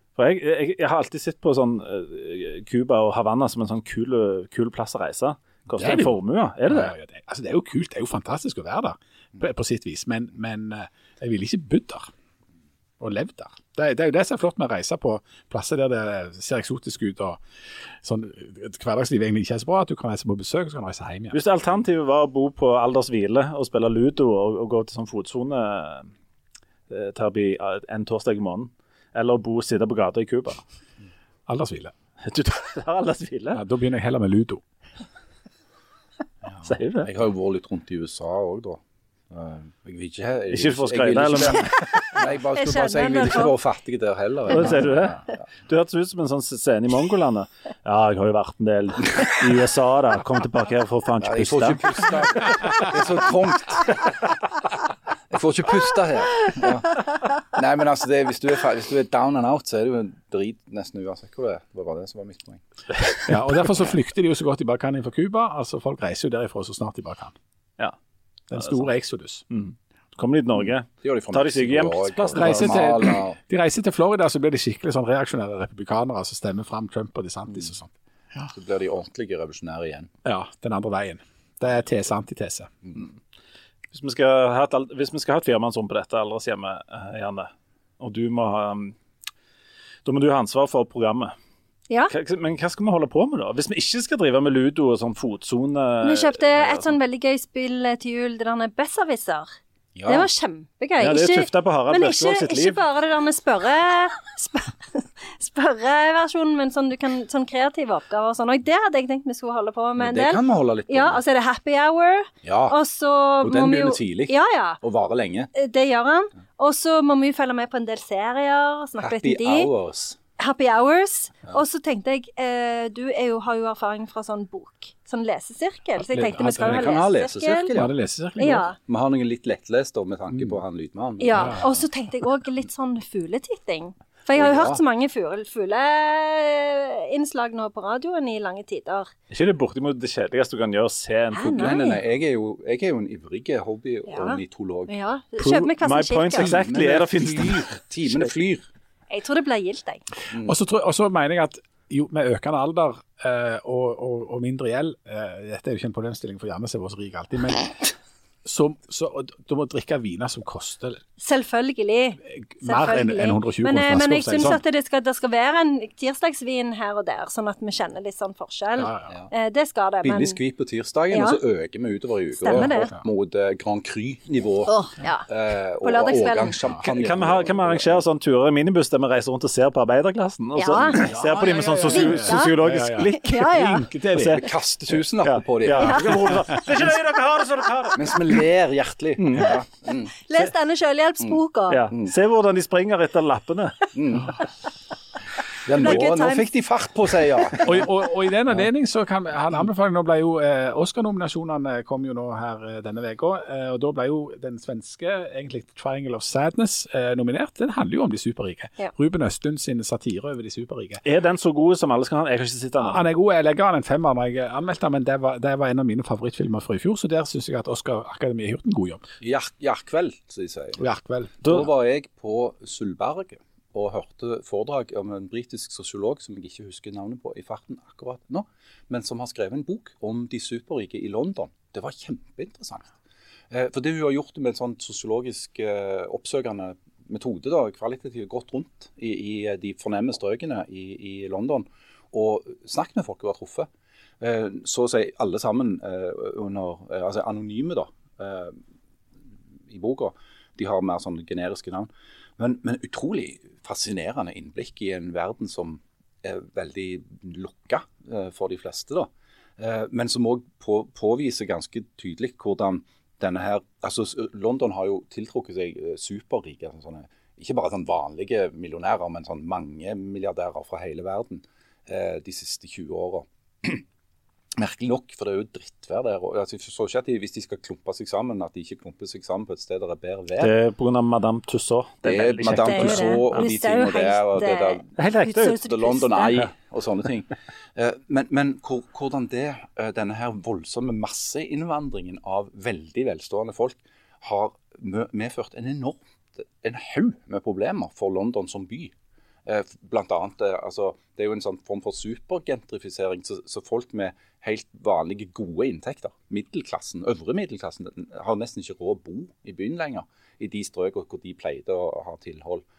For jeg, jeg, jeg har alltid sett på sånn eh, Cuba og Havanna som en sånn kul, kul plass å reise. Koster er en formue, er det det? Ja, ja, det, altså, det er jo kult, det er jo fantastisk å være der, på, på sitt vis. Men, men eh, jeg ville ikke bodd der og levd der. Det, det er jo det som er flott med å reise på plasser der det ser eksotisk ut og sånn, hverdagslivet egentlig ikke er så bra, at du kan reise på besøk og så kan du reise hjem igjen. Hvis alternativet var å bo på Alders Hvile og spille ludo og, og gå til sånn fotsoneterapi en torsdag i måneden, eller å bo og sitte på gata i Cuba Aldershvile. Du tar Alders Hvile, Ja, da begynner jeg heller med ludo. sier du det? Jeg har jo vært litt rundt i USA òg, da. Eh, Jeg vil ikke jeg, Ikke for å skryte, eller? Nei, jeg bare Jeg skulle bare si jeg vil ikke være fattig der heller. Hva ser du det? Du hørtes ut som en sånn scene i Mongolandet. Ja, jeg har jo vært en del i USA, da. Kom tilbake her for faen ikke puste. jeg får ikke puste. Det er så trangt. Jeg får ikke puste her. Ja. Nei, men altså, det, hvis, du er, hvis du er down and out, så er det jo en drit nesten uansett hvor det er. Det var bare det som var mitt poeng. Ja, og Derfor så flykter de jo så godt de bare kan fra Cuba. Altså, folk reiser jo derifra så snart de bare kan. Ja. Den store exodus. Kommer de til Norge? Fra Tar de seg til, de reiser til Florida, så blir de skikkelig sånn reaksjonære republikanere som stemmer fram Trump og DeSantis og sånt. Så blir de ordentlige revolusjonære igjen. Ja, den andre veien. Det er tese antitese. Hvis vi skal ha et, hvis firmannsrom på dette aldershjemmet, eh, Janne, og du må ha um, Da må du ha ansvar for programmet. Ja. Men hva skal vi holde på med, da? Hvis vi ikke skal drive med ludo og sånn fotsone Vi kjøpte et sånn veldig gøy spill eh, til jul, det der med Besserwisser. Ja. Det var kjempegøy. Ja, det er tufta på Harald men sitt ikke, sitt ikke bare det der med spørre, spør, spørreversjonen, men sånn, du kan, sånn kreative oppgaver og sånn. Og det hadde jeg tenkt vi skulle holde på med en det del. kan vi holde litt på Ja, med. og så er det happy hour. Ja, Og så Og den må vi jo begynner tidlig. Ja, ja. og varer lenge. Det gjør han. Og så må vi jo følge med på en del serier. Snakke Happy litt om de. hours. Happy hours. Og så tenkte jeg eh, Du er jo, har jo erfaring fra sånn bok, sånn lesesirkel, så jeg tenkte vi skal jo ha lesesirkel. Ja, Ja. Vi har noen litt lettlest med tanke på han lydmannen. ja. Og så tenkte jeg òg litt sånn fugletitting. For jeg har jo hørt så mange fugle- fugleinnslag nå på radioen i lange tider. Er ikke det bortimot det kjedeligste du kan gjøre, se en fugle? fugl? Nei, nei, nei. Jeg er jo, jeg er jo en ivrig hobbyornitolog. Ja. Kjøp meg hva My points kikker. exactly. er det finnes det. Timene flyr. Jeg tror det blir gildt, jeg. Og så, tror, og så mener jeg at jo, med økende alder eh, og, og, og mindre gjeld eh, Dette er jo ikke en problemstilling for Janne er så rik alltid, men så, så du må drikke viner som koster Selvfølgelig. mer enn en 120 Men, eh, kroner men jeg flaska. syns Sånn. at det skal, det skal være en tirsdagsvin her og der, sånn at vi kjenner litt sånn forskjell. Ja, ja. Eh, Det skal det. Billig skvip på tirsdagen, Ja. og så øker vi utover i uka opp mot uh, Grand Cru-nivå. Oh, ja. eh, og årgangssjampanje. Kan vi, kan vi arrangere sånn turer i minibuss der vi reiser rundt og ser på arbeiderklassen? Og så Ja. ser på dem med sånn sosio ja, ja. sosiologisk Ja, ja, ja. blikk? Ja, ja. Linke til kaster tusenlapper på dem. Ja. Det er ikke løye dere har det, så dere har det! Ler hjertelig. Ja. Mm. Les denne selvhjelpsboka. Ja. Se hvordan de springer etter lappene. Ja, nå, nå fikk de fart på seg, ja. Og, og, og i den anledning så kan han anbefaler Nå ble jo eh, Oscar-nominasjonene kom jo nå her eh, denne uka, eh, og da ble jo den svenske egentlig 'Triangle of Sadness' eh, nominert. Den handler jo om de superrike. Ja. Ruben Østlund sin satire over de superrike. Er den så god som alle skal ha? Jeg har ikke sett den. Han er god. Jeg legger han en femmer når jeg anmeldte han, men det var, det var en av mine favorittfilmer fra i fjor, så der syns jeg at Oscar Akademiet har gjort en god jobb. Jar- Jarkveld, som de sier. Da var jeg på Sølvberget og hørte foredrag om en britisk sosiolog som jeg ikke husker navnet på i farten akkurat nå, men som har skrevet en bok om de superrike i London. Det var kjempeinteressant. Eh, For det hun har gjort med en sånn sosiologisk eh, oppsøkende metode, da, kvalitativt gått rundt i, i de fornemme strøkene i, i London og snakket med folk hun har truffet. Eh, Så å si alle sammen under, altså anonyme, da. i boka. De har mer sånn generiske navn. Men, men, utrolig fascinerende innblikk i en verden som er veldig lokka eh, for de fleste. da. Eh, men som òg på, påviser ganske tydelig hvordan denne her altså London har jo tiltrukket seg eh, superrike. Altså sånne, ikke bare sånn vanlige millionærer, men sånn mange milliardærer fra hele verden eh, de siste 20 åra. Merkelig nok, for det er jo drittvær der. Og, altså, jeg forstår ikke at de, Hvis de skal klumpe seg sammen, at de ikke klumper seg sammen på et sted der det er bedre vær. Det er pga. Madame Tussauds. Det er, det er Madame Tussauds og de tingene der. og det der, helt ekte. London Eye og sånne ting. Eh, men, men hvordan det, eh, denne her voldsomme masseinnvandringen av veldig velstående folk har medført en enorm en haug med problemer for London som by. Eh, blant annet, eh, altså, det er jo en sånn form for supergentrifisering. Så, så, folk med helt vanlige, gode inntekter, middelklassen, øvre middelklassen, har nesten ikke råd å bo i byen lenger. I de strøkene hvor de pleide å ha tilhold.